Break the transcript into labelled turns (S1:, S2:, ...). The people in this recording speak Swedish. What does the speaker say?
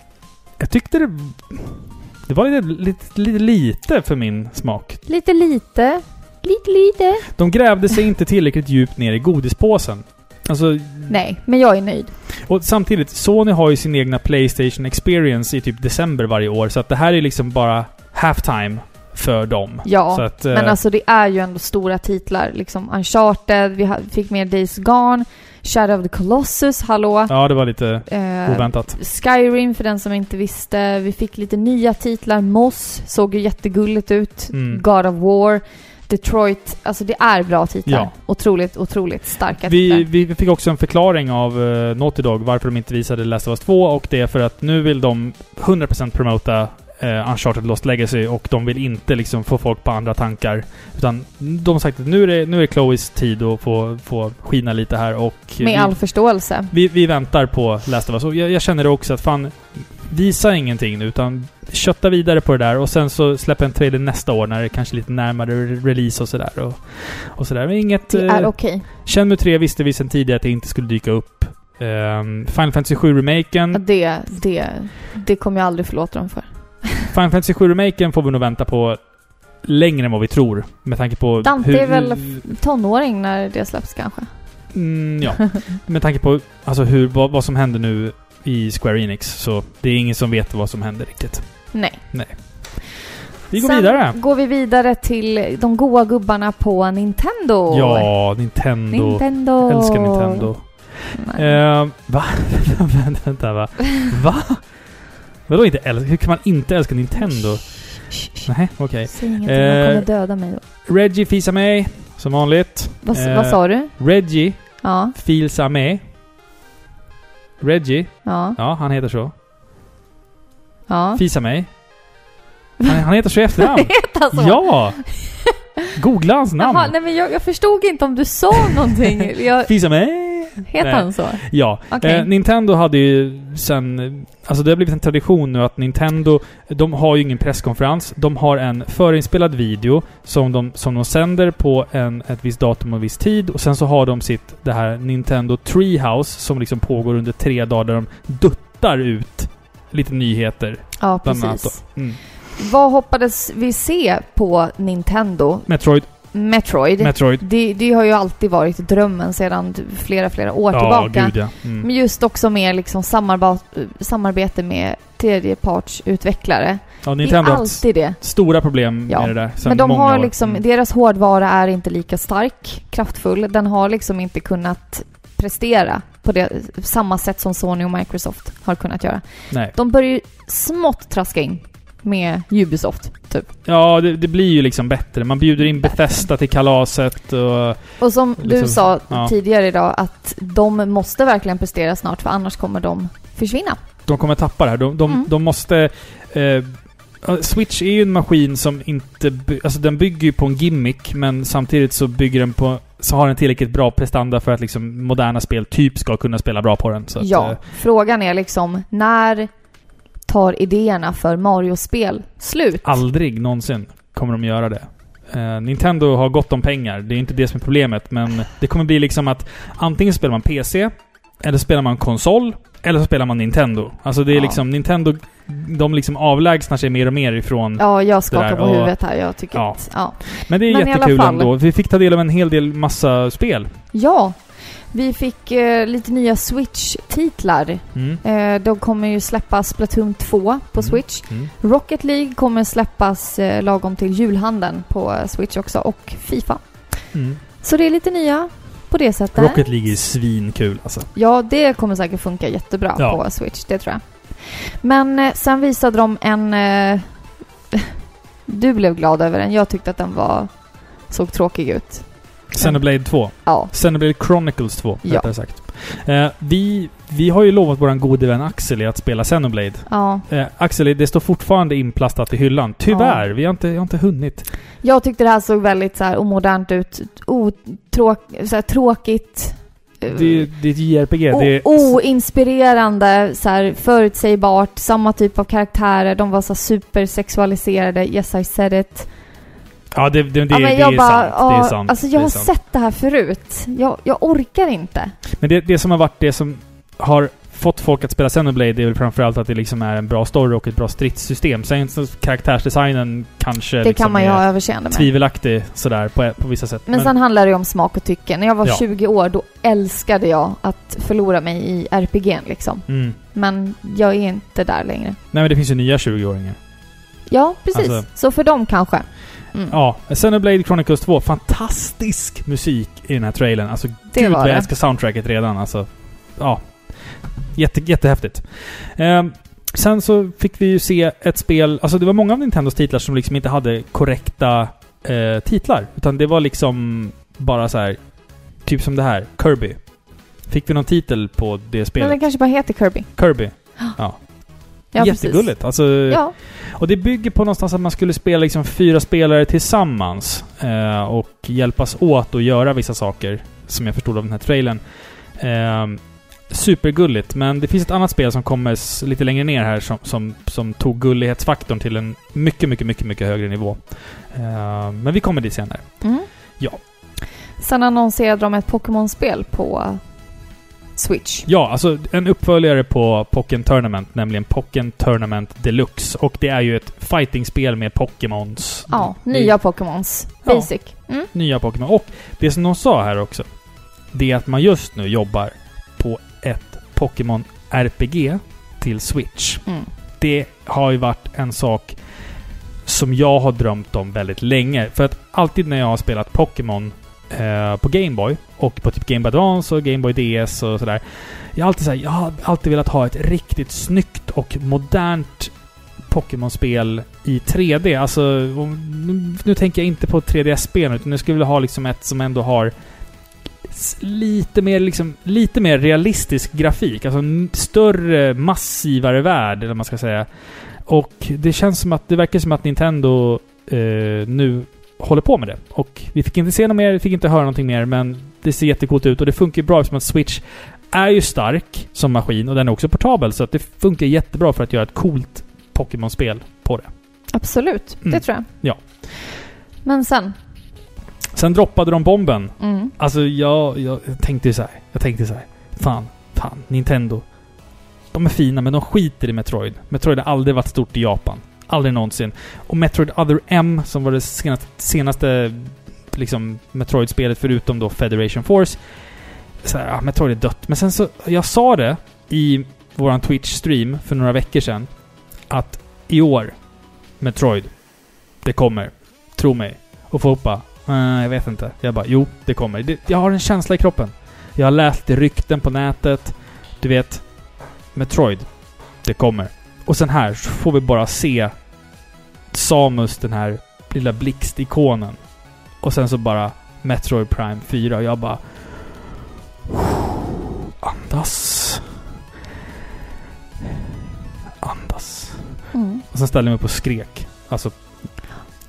S1: jag tyckte det... Det var lite, lite, lite, lite för min smak.
S2: Lite lite. Lite lite.
S1: De grävde sig inte tillräckligt djupt ner i godispåsen. Alltså,
S2: Nej, men jag är nöjd.
S1: och samtidigt, Sony har ju sin egna Playstation Experience i typ december varje år, så att det här är liksom bara halftime för dem.
S2: Ja.
S1: så att,
S2: Men
S1: eh,
S2: alltså det är ju ändå stora titlar. Liksom Uncharted, vi ha- fick med Days Gone, Shadow of the Colossus, hallå.
S1: Ja, det var lite
S2: Eh,
S1: oväntat.
S2: Skyrim för den som inte visste. Vi fick lite nya titlar. Moss såg ju jättegulligt ut.
S1: Mm.
S2: God of War. Detroit. Alltså det är bra titlar.
S1: Ja.
S2: Otroligt, otroligt starka
S1: Vi,
S2: titlar.
S1: vi fick också en förklaring av uh, Naughty Dog varför de inte visade Last of Us 2 och det är för att nu vill de 100% promota eh, Uncharted Lost Legacy och de vill inte liksom få folk på andra tankar. Utan de har sagt att nu är det, nu är det Chloes tid att få, få skina lite här och... vi,
S2: Med all förståelse.
S1: vi, vi väntar på Last of Us. Och jag, jag känner det också att fan, visa ingenting nu utan kötta vidare på det där och sen så släpp en trailer nästa år när det kanske är lite närmare release och sådär. Och, och sådär. Men inget...
S2: Det är
S1: eh,
S2: okej.
S1: Shenmue 3 visste vi sedan tidigare att det inte skulle dyka upp. Ehm, Final Fantasy 7-remaken.
S2: Det, det, det kommer jag aldrig förlåta dem för.
S1: Final Fantasy 7-remaken får vi nog vänta på längre än vad vi tror. Med tanke på
S2: Dante
S1: hur...
S2: är väl- Tonåring när det släpps kanske.
S1: Mm, ja. Med tanke på alltså, hur, vad, vad som händer nu i Square Enix. Så det är ingen som vet vad som händer riktigt.
S2: Nej.
S1: Vi går
S2: Sen
S1: vidare.
S2: går vi vidare till de goa gubbarna på Nintendo.
S1: Ja, Nintendo.
S2: Nintendo.
S1: Älskar Nintendo.
S2: Nej.
S1: Ehm, va? Vänta, vänta, va? Va? Vadå inte älska? Hur kan man inte älska Nintendo?
S2: Shh, shh, shh.
S1: Nej, okej.
S2: Säg ingenting, han
S1: Eh,
S2: kommer döda mig.
S1: Reggie fisa mig, som vanligt.
S2: Vad,
S1: eh,
S2: vad sa du?
S1: Reggie
S2: Ja,
S1: filsa mig. Reggie,
S2: ja,
S1: ja han heter så.
S2: ja.
S1: Fisa mig. Han, han heter så i efternamn.
S2: Alltså,
S1: Ja! Googla hans namn.
S2: Jaha, nej men jag, jag förstod inte om du sa någonting. Jag,
S1: Fisa mig.
S2: heter
S1: Nej.
S2: han så?
S1: Ja.
S2: Okej.
S1: Eh, Nintendo hade ju sen... Alltså det har blivit en tradition nu att Nintendo, de har ju ingen presskonferens. De har en förinspelad video som de, som de sänder på en, ett visst datum och viss tid. Och sen så har de sitt, det här Nintendo Treehouse som liksom pågår under tre dagar där de duttar ut lite nyheter.
S2: Ja,
S1: Bland annat
S2: precis.
S1: då. Mm.
S2: Vad hoppades vi se på Nintendo?
S1: Metroid,
S2: Metroid.
S1: Metroid.
S2: det, det har ju alltid varit drömmen sedan flera, flera år tillbaka.
S1: gud ja. Mm.
S2: Men just också med liksom samarba- samarbete med tredjepartsutvecklare.
S1: ja
S2: Det är
S1: Nintendo har haft
S2: alltid det.
S1: stora problem
S2: Ja.
S1: med det där sen
S2: Men de
S1: många
S2: har
S1: år.
S2: liksom,
S1: Mm.
S2: deras hårdvara är inte lika stark, kraftfull. Den har liksom inte kunnat prestera på det, samma sätt som Sony och Microsoft har kunnat göra.
S1: Nej.
S2: De börjar ju smått traska in med Ubisoft, typ.
S1: Ja, det, det blir ju liksom bättre. Man bjuder in Bethesda till kalaset och...
S2: Och som du
S1: Liksom,
S2: sa
S1: ja.
S2: tidigare idag, att de måste verkligen prestera snart för annars kommer de försvinna.
S1: De kommer tappa det här. De, de,
S2: Mm.
S1: de måste... Eh, Switch är ju en maskin som inte... by- Alltså den bygger ju på en gimmick, men samtidigt så bygger den på... Så har den tillräckligt bra prestanda för att liksom moderna spel typ ska kunna spela bra på den. Så att,
S2: ja,
S1: eh,
S2: frågan är liksom när tar idéerna för Mario-spel slut?
S1: aldrig någonsin kommer de göra det. Eh, Nintendo har gott om pengar, det är inte det som är problemet, men det kommer bli liksom att antingen spelar man PC, eller spelar man konsol, eller så spelar man Nintendo. Alltså det är
S2: Ja.
S1: liksom Nintendo, de liksom avlägsnar sig mer och mer ifrån...
S2: Ja, jag skakar
S1: där,
S2: på
S1: och-
S2: huvudet här. Jag tycker
S1: Ja.
S2: att... Ja.
S1: Men det är
S2: Men i alla
S1: jättekul
S2: fall.
S1: ändå. Vi fick ta del av en hel del massa spel.
S2: ja, vi fick eh, lite nya Switch-titlar.
S1: Mm.
S2: Eh, de kommer ju släppas Splatoon 2 på
S1: Mm.
S2: Switch.
S1: Mm.
S2: Rocket League kommer släppas eh, lagom till julhandeln på eh, Switch också och Fifa.
S1: Mm.
S2: Så det är lite nya på det sättet.
S1: Rocket League är svinkul alltså.
S2: Ja, det kommer säkert funka jättebra
S1: Ja.
S2: på Switch, det tror jag. Men eh, sen visade de en... Eh, du blev glad över den, jag tyckte att den var... Såg tråkig ut.
S1: Xenoblade 2.
S2: Ja.
S1: Xenoblade Chronicles 2,
S2: Ja.
S1: rättare sagt. Eh, vi, vi har ju lovat våran gode vän Axel att spela Xenoblade.
S2: ja.
S1: Eh, Axel, det står fortfarande inplastat i hyllan. Tyvärr, vi har inte, jag har inte hunnit.
S2: Jag tyckte det här såg väldigt så här omodernt ut. Otråk, så här, tråkigt. eh,
S1: Det, är- det är ett JRPG.
S2: o-
S1: det är,
S2: Oinspirerande, så här, förutsägbart, samma typ av karaktärer. De var så här supersexualiserade. Yes, I said it.
S1: ja, det, det, det,
S2: men
S1: det, är sant, det är
S2: ja,
S1: sant.
S2: Alltså
S1: det
S2: jag
S1: är
S2: har
S1: sant.
S2: sett det här förut. Jag, jag orkar inte.
S1: Men det, det som har varit det som har fått folk att spela Xenoblade är väl framförallt att det liksom är en bra story och ett bra stridssystem. Sen så karaktärsdesignen kanske
S2: Det
S1: liksom
S2: kan man ju
S1: är
S2: ha överseende med.
S1: tvivelaktig sådär på, på vissa sätt.
S2: Men sen handlar det ju om smak och tycke. När jag var
S1: Ja.
S2: 20 år då älskade jag att förlora mig i RPG'n liksom.
S1: mm.
S2: Men jag är inte där längre.
S1: Nej men det finns ju nya 20-åringar.
S2: Ja, precis.
S1: Alltså-
S2: Så för dem kanske. Mm.
S1: Ja, Xenoblade Chronicles 2. Fantastisk musik i den här trailern. Alltså
S2: Det
S1: Gud
S2: var
S1: vad
S2: det.
S1: jag älskar soundtracket redan alltså. Ja. Jätte, jättehäftigt. Ehm, sen så fick vi ju se ett spel, alltså det var många av Nintendos titlar som liksom inte hade korrekta eh, titlar. Utan det var liksom bara så här. typ som det här, Kirby. Fick vi någon titel på det
S2: Men
S1: spelet?
S2: den kanske bara heter Kirby.
S1: Kirby.
S2: Ja, precis.
S1: Jättegulligt. Alltså,
S2: Ja,
S1: och det bygger på någonstans att man skulle spela liksom fyra spelare tillsammans eh, och hjälpas åt att göra vissa saker, som jag förstod av den här trailern. Eh, supergulligt, men det finns ett annat spel som kommer s- lite längre ner här som, som, som tog gullighetsfaktorn till en mycket, mycket, mycket, mycket högre nivå. Eh, men vi kommer dit senare.
S2: Mm.
S1: Ja.
S2: Sen annonserade de ett Pokémon-spel på Switch.
S1: Ja, alltså en uppföljare på Pocken Tournament, nämligen Pocken Tournament Deluxe. Och det är ju ett fightingspel med Pokémons.
S2: Ja,
S1: Det-
S2: nya Pokémons.
S1: Ja.
S2: Basic. Mm.
S1: nya Pokémon. Och det som de sa här också, det är att man just nu jobbar på ett Pokémon RPG till Switch.
S2: Mm.
S1: Det har ju varit en sak som jag har drömt om väldigt länge. För att alltid när jag har spelat Pokémon eh, på Gameboy och på typ Game Boy Advance och Game Boy DS och sådär. Jag har alltid, så här, jag har alltid velat ha ett riktigt snyggt och modernt Pokémon-spel i 3D. Alltså, om- nu- nu tänker jag inte på 3DS-spel utan nu skulle jag vilja ha liksom ett som ändå har s- lite mer, liksom, lite mer realistisk grafik. Alltså en större, massivare värld, eller vad man ska säga. Och det känns som att, det verkar som att Nintendo eh, nu håller på med det. Och vi fick inte se något mer, vi fick inte höra någonting mer, men det ser jättecoolt ut och det funkar ju bra eftersom att Switch är ju stark som maskin och den är också portabel så att det funkar jättebra för att göra ett coolt Pokémon-spel på det.
S2: Absolut, det
S1: Mm.
S2: tror jag.
S1: Ja.
S2: Men sen.
S1: Sen droppade de bomben
S2: Mm.
S1: Alltså jag, jag tänkte ju så här. Jag tänkte så här. Fan, fan, Nintendo. De är fina men de skiter i Metroid. Metroid har aldrig varit stort i Japan. Aldrig någonsin. Och Metroid Other M, som var det senaste, senaste liksom, Metroid-spelet förutom då Federation Force. Så här, ah, Metroid är dött. Men sen så, jag sa det i våran Twitch-stream för några veckor sedan. Att i år, Metroid, det kommer. Tro mig. Och folk bara Nej, jag vet inte. Jag bara, jo, det kommer. Det, jag har en känsla i kroppen. Jag har läst rykten på nätet. Du vet, Metroid. Det kommer. Och sen här så får vi bara se Samus, den här lilla blixtikonen. Och sen så bara Metroid Prime 4. Jag bara... Andas. Andas.
S2: Mm.
S1: Och sen ställde jag mig upp och skrek. Alltså...